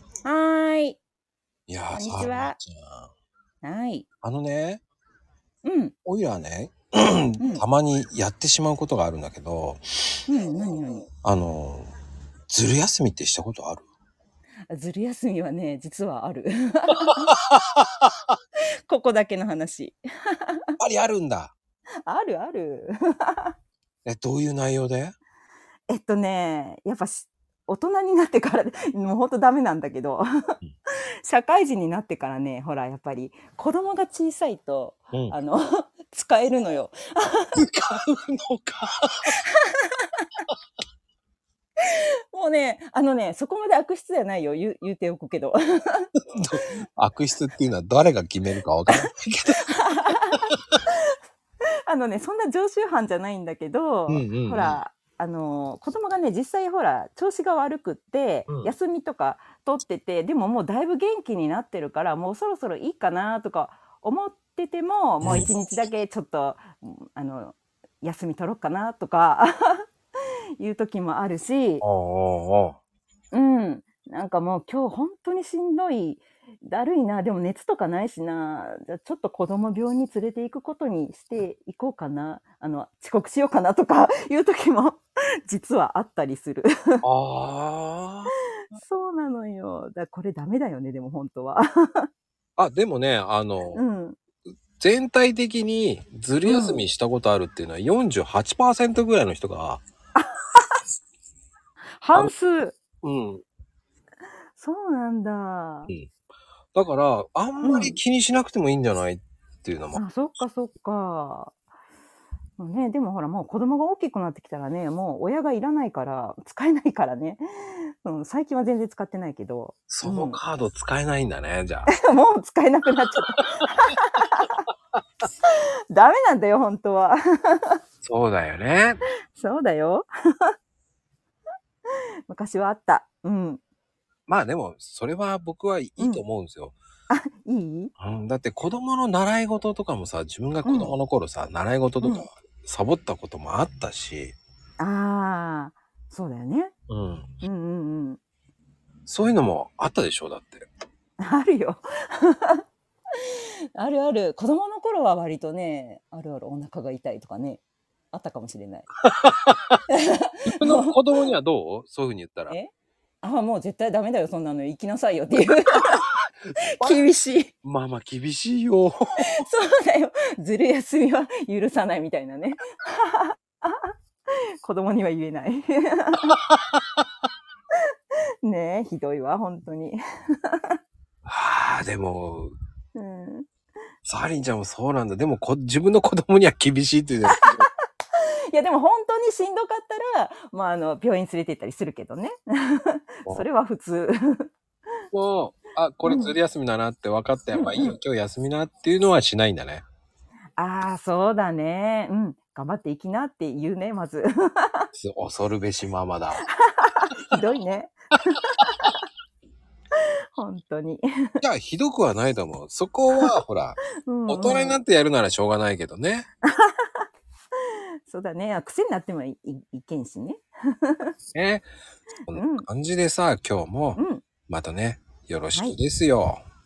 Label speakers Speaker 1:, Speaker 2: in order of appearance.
Speaker 1: ーい。
Speaker 2: いやー、
Speaker 1: こんにち
Speaker 2: サ
Speaker 1: は
Speaker 2: ーリンちゃん。
Speaker 1: はい。
Speaker 2: あのね、
Speaker 1: うん。
Speaker 2: おいらね、
Speaker 1: う ん
Speaker 2: たまにやってしまうことがあるんだけど、
Speaker 1: うん。何何
Speaker 2: あの、ずる休みってしたことある
Speaker 1: あずる休みはね、実はあ る。ここだけの話。
Speaker 2: やっぱりあるんだ。
Speaker 1: あるある。
Speaker 2: え、どういう内容 で
Speaker 1: えっとね、やっぱし大人になってから、もうほんとダメなんだけど
Speaker 2: うん、
Speaker 1: 社会人になってからね、ほら、やっぱり子供が小さいと、
Speaker 2: うん。
Speaker 1: あの、 使えるのよ。
Speaker 2: 使うのか。
Speaker 1: もうね、あのね、そこまで悪質じゃないよ。言う言うておくけど。
Speaker 2: 悪質っていうのは誰が決めるかわからないけど。
Speaker 1: あのね、そんな常習犯じゃないんだけど、
Speaker 2: うんうんうん
Speaker 1: ほら、あのー子供がね、実際ほら、調子が悪くって、
Speaker 2: うん
Speaker 1: 休みとか取ってて、でももうだいぶ元気になってるから、もうそろそろいいかなとか思ってても、もう一日だけちょっと、うんあの、休み取ろうかなとか、 いう時もあるし、
Speaker 2: おうおうおう
Speaker 1: うん。なんかもう今日本当にしんどい、だるいな、でも熱とかないしな、じゃあちょっと子供病院に連れて行くことにしていこうかな、あの、遅刻しようかなとか いう時も実はあったりする。
Speaker 2: あ
Speaker 1: そうなのよ。だこれダメだよね、でも本当は。
Speaker 2: あ。あ、でもね、あの、
Speaker 1: うん。
Speaker 2: 全体的にずる休みしたことあるっていうのは48%ぐらいの人が、
Speaker 1: 半数。
Speaker 2: うん。
Speaker 1: そうなんだ。
Speaker 2: だから、あんまり気にしなくてもいいんじゃないっていうのも。
Speaker 1: あ、そっかそっか。もうね、でもほら、もう子供が大きくなってきたらね、もう親がいらないから、使えないからね。うん、最近は全然使ってないけど。
Speaker 2: そのカード使えないんだね、じゃあ。
Speaker 1: もう使えなくなっちゃ った。ダメなんだよ、本当は。
Speaker 2: そうだよね。
Speaker 1: そうだよ。 昔はあった。うん。
Speaker 2: まあでも、それは僕はいいと思うんですよ。
Speaker 1: いい
Speaker 2: うん、だって子供の習い事とかもさ、自分が子供の頃さ、習い事とかサボったこともあったし、
Speaker 1: ああ、そうだよね。
Speaker 2: うん。
Speaker 1: うんうんうん。
Speaker 2: そういうのもあったでしょ、だ って。
Speaker 1: あるよ。 あるある。子供の頃は割とね、あるあるお腹が痛いとかね、あったかもしれない。
Speaker 2: 自分の子供にはどうそういうふうに言ったら。
Speaker 1: えああ、もう絶対ダメだよ、そんなの。行きなさいよって いう。厳しい。
Speaker 2: まあまあ厳しいよ。
Speaker 1: そうだよ。ずる休みは許さないみたいなね。 子供には言えない。 ねえ、ひどいわ、本当に。
Speaker 2: はあ、でも、
Speaker 1: うん、
Speaker 2: サーリンちゃんもそうなんだ。でもこ、自分の子供には厳しいって言うじゃん
Speaker 1: いや、でも本当にしんどかったら、まあ、あの、病院連れて行ったりするけどね。それは普通。
Speaker 2: もう、あ、これずる休みだなって分かって、まあいいよ、今日休みなっていうのはしないんだね。
Speaker 1: ああ、そうだね。うん。頑張っていきなって言うね、まず。
Speaker 2: す恐るべしママだ。
Speaker 1: ひどいね。 本当に。
Speaker 2: じゃあ、ひどくはないと思う。そこは、ほら、
Speaker 1: うんうん
Speaker 2: 大人になってやるならしょうがないけどね。
Speaker 1: そうだね。あ癖になってもいいいけんしね。
Speaker 2: ね。こ
Speaker 1: うん。
Speaker 2: なん感じでさ、今日も
Speaker 1: う、ん。
Speaker 2: またね、よろしくですよ。